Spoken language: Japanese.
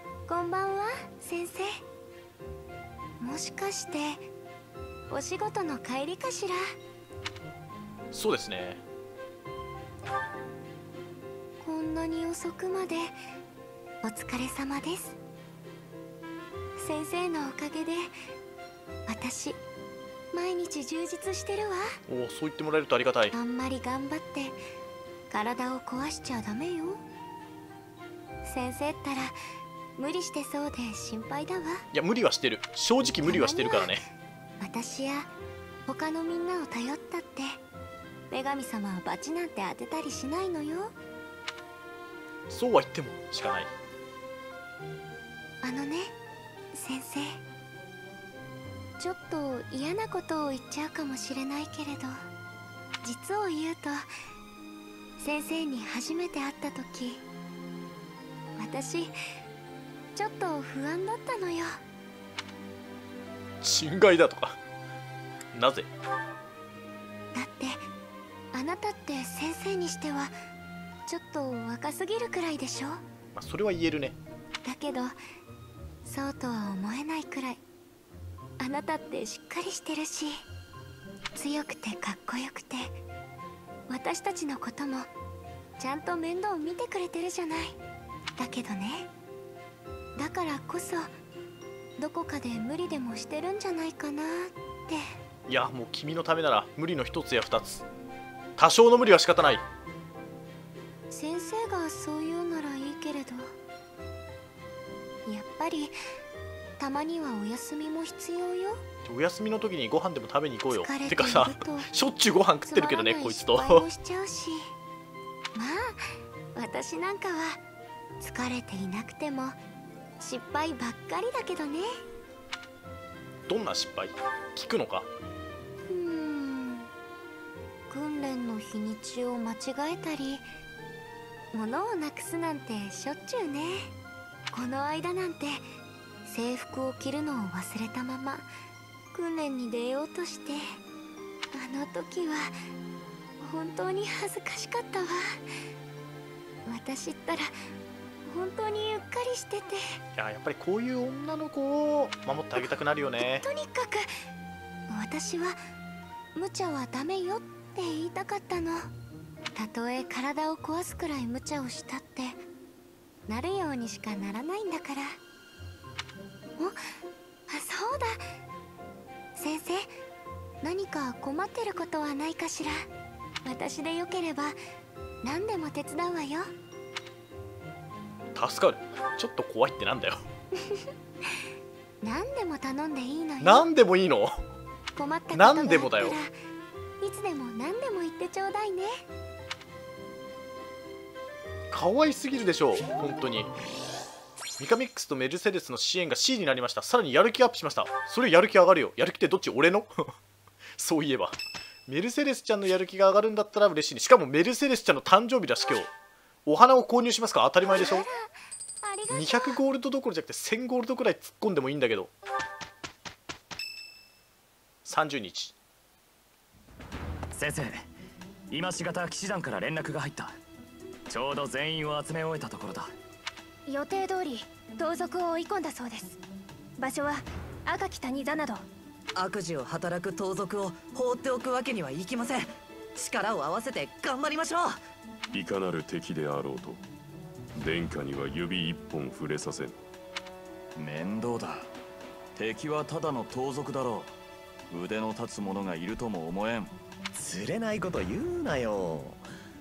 もしかしてお仕事の帰りかしら？そうですね。こんなに遅くまでお疲れ様です。先生のおかげで私毎日充実してるわ。おおそう言ってもらえるとありがたい。あんまり頑張って体を壊しちゃダメよ。先生ったら無理してそうで心配だわ。いや無理はしてる。正直無理はしてるからね。私や他のみんなを頼ったって。女神様は罰なんて当てたりしないのよ。そうは言ってもしかない。あのね先生。ちょっと嫌なことを言っちゃうかもしれないけれど実を言うと先生に初めて会った時私ちょっと不安だったのよ。侵害だとか？なぜ？だってあなたって先生にしてはちょっと若すぎるくらいでしょ？まあ、それは言えるね。だけどそうとは思えないくらい。あなたってしっかりしてるし強くてかっこよくて私たちのこともちゃんと面倒見てくれてるじゃない。だけどねだからこそどこかで無理でもしてるんじゃないかなって。いやもう君のためなら無理の一つや二つ。多少の無理は仕方ない。先生がそう言うならいいけれどやっぱりたまにはお休みも必要よ。お休みの時にご飯でも食べに行こうよ。てかさとしょっちゅうご飯食ってるけどねこいつと。失敗をしちゃうし。まあ私なんかは疲れていなくても失敗ばっかりだけどね。どんな失敗？聞くのか？うーん。訓練の日にちを間違えたり物をなくすなんてしょっちゅうね。この間なんて制服を着るのを忘れたまま訓練に出ようとしてあの時は本当に恥ずかしかったわ。私ったら本当にゆっかりしてて。いややっぱりこういう女の子を守ってあげたくなるよね。とにかく私は無茶はダメよって言いたかったの。たとえ体を壊すくらい無茶をしたってなるようにしかならないんだから。おあそうだ。先生何か困ってることはないかしら。私でよければ何でも手伝うわよ助かる。ちょっと怖いってなんだよ。何でも頼んでいいのよ。なんでもいいの？困った何でもだよ。いつでも何でも言ってちょうだいね。可愛すぎるでしょう本当に。ミカミックスとメルセデスの支援が C になりました。さらにやる気アップしました。それやる気上がるよ。やる気ってどっち俺の？そういえば。メルセデスちゃんのやる気が上がるんだったら嬉しいね。しかもメルセデスちゃんの誕生日だし今日お花を購入しますか？当たり前でしょ？ありがとう。200ゴールドどころじゃなくて1000ゴールドくらい突っ込んでもいいんだけど。30日。先生今しがた騎士団から連絡が入った。ちょうど全員を集め終えたところだ。予定通り盗賊を追い込んだそうです。場所は赤き谷座など。悪事を働く盗賊を放っておくわけにはいきません。力を合わせて頑張りましょういかなる敵であろうと殿下には指一本触れさせん面倒だ。敵はただの盗賊だろう。腕の立つ者がいるとも思えん。釣れないこと言うなよ。